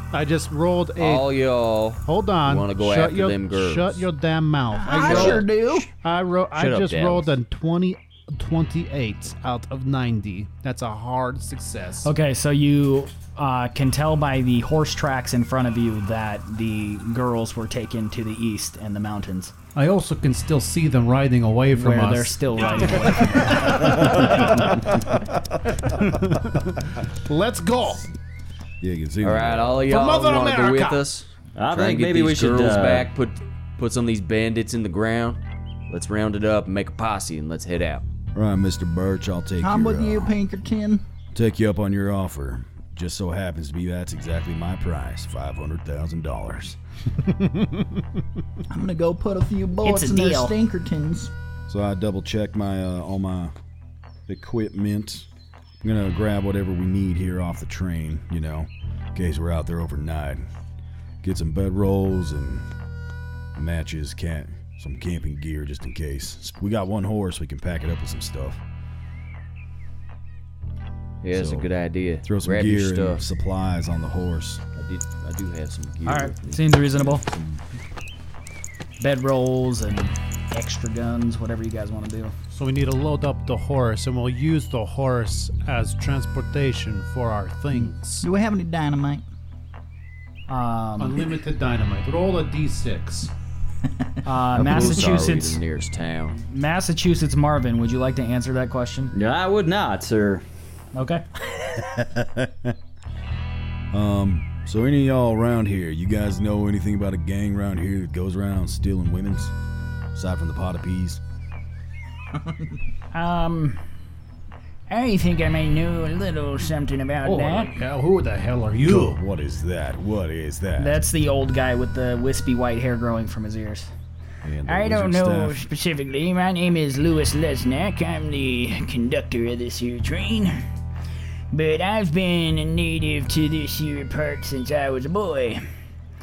I just rolled a. all y'all. hold on. wanna go shut after your, them girls. Shut your damn mouth. I, I rolled- sure do. I, ro- I Shut up, just Dallas. rolled a 20, 28 out of 90. That's a hard success. Okay, so you uh, can tell by the horse tracks in front of you that the girls were taken to the east and the mountains, I also can still see them riding away from where us. they're still riding. away. Let's go. Yeah, you can see. them. Alright, all y'all Mother want to go with America. us? I Try and think get maybe these we should. girls uh, back. Put put some of these bandits in the ground. Let's round it up and make a posse and let's head out. All right, Mr. Birch, I'll take I'm your, with you, uh, Pinkerton. Take you up on your offer. Just so happens to be that's exactly my price, five hundred thousand dollars. I'm gonna go put a few bullets It's a in their deal. stinkertons. So I double check my uh, all my equipment. I'm gonna grab whatever we need here off the train, you know, in case we're out there overnight. Get some bedrolls and matches, camp, some camping gear just in case. We got one horse, we can pack it up with some stuff. Yeah, that's So, a good idea. Throw some Grab gear your and stuff. supplies on the horse. I, did, I do have some gear. All right, with me. seems reasonable. Bed rolls and extra guns, whatever you guys want to do. Uh, So we need to load up the horse, and we'll use the horse as transportation for our things. Do we have any dynamite? Um, Unlimited dynamite. Roll a d6. Uh, How close are we to Massachusetts, the nearest town. Massachusetts. Marvin, would you like to answer that question? No, I would not, sir. Okay. Um, so any of y'all around here, you guys know anything about a gang around here that goes around stealing women's? Aside from the pot of peas. Um, I think I may know a little something Oh, about that. hell, who the hell are Yo, what is that? What is that? That's the old guy with the wispy white hair growing from his ears. And the I don't wizard know staff. specifically. My name is Lewis Lesnack. I'm the conductor of this here train. But I've been a native to this here part since I was a boy. Um,